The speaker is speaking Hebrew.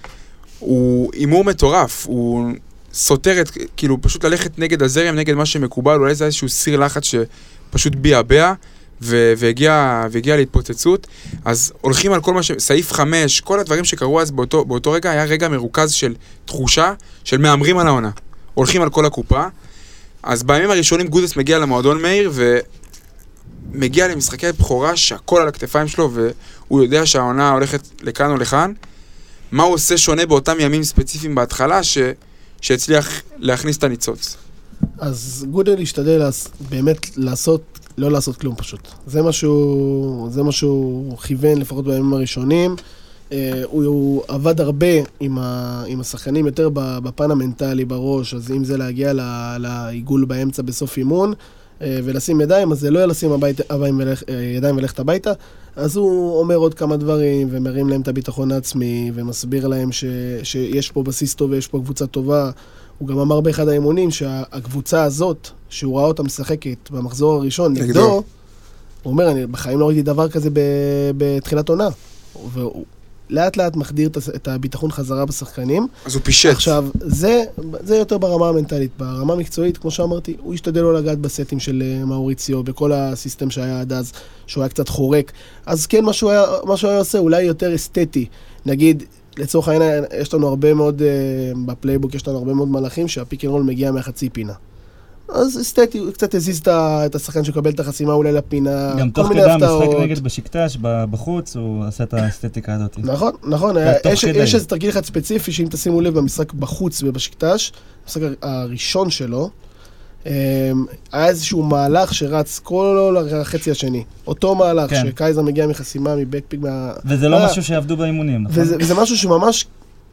הוא הימור מטורף, הוא סותר את, כאילו, פשוט ללכת נגד הזרם, נגד מה שמקובל, אולי זה איזשהו סיר לחץ שפשוט ביעבע. והגיע, והגיע להתפוצצות, אז הולכים על כל מה ש... סעיף 5, כל הדברים שקרו אז באותו, באותו רגע, היה רגע מרוכז של תחושה של מהמרים על העונה. הולכים על כל הקופה. אז בימים הראשונים גודס מגיע למועדון מאיר, ומגיע למשחקי בכורה שהכל על הכתפיים שלו, והוא יודע שהעונה הולכת לכאן או לכאן. מה הוא עושה שונה באותם ימים ספציפיים בהתחלה, ש... שהצליח להכניס את הניצוץ? אז גודל השתדל באמת לעשות, לא לעשות כלום פשוט. זה מה שהוא, זה מה שהוא כיוון, לפחות בימים הראשונים. אה, הוא, הוא עבד הרבה עם, ה, עם השחקנים, יותר בפן המנטלי בראש, אז אם זה להגיע לעיגול באמצע בסוף אימון אה, ולשים ידיים, אז זה לא לשים הבית, אה, ידיים ולכת הביתה. אז הוא אומר עוד כמה דברים ומרים להם את הביטחון העצמי ומסביר להם ש, שיש פה בסיס טוב ויש פה קבוצה טובה. הוא גם אמר באחד האימונים שהקבוצה הזאת, שהוא ראה אותה משחקת במחזור הראשון נגדו. הוא אומר, אני בחיים לא ראיתי דבר כזה בתחילת עונה. והוא לאט לאט מחדיר את הביטחון חזרה בשחקנים. אז הוא פישט. עכשיו, זה, זה יותר ברמה המנטלית. ברמה המקצועית, כמו שאמרתי, הוא השתדל לא לגעת בסטים של אה, מאוריציו, בכל הסיסטם שהיה עד אז, שהוא היה קצת חורק. אז כן, מה שהוא היה, מה שהוא היה עושה, אולי יותר אסתטי. נגיד, לצורך העניין, יש לנו הרבה מאוד, אה, בפלייבוק יש לנו הרבה מאוד מהלכים שהפיק אנד רול מגיע מהחצי פינה. אז אסתטי, הוא קצת הזיז את השחקן שמקבל את החסימה אולי לפינה, גם כל תוך מיני כדי המשחק הפתעות. נגד בשקטש, בחוץ, הוא עשה את האסתטיקה הזאת. נכון, נכון, תוך יש, איזה תרגיל אחד ספציפי, שאם תשימו לב במשחק בחוץ ובשקטש, המשחק הראשון שלו, אמ, היה איזשהו מהלך שרץ כל החצי השני. אותו מהלך, כן. שקייזר מגיע מחסימה, מבקפיק, מה... וזה לא אה, משהו שיעבדו באימונים, נכון? וזה, וזה משהו שממש,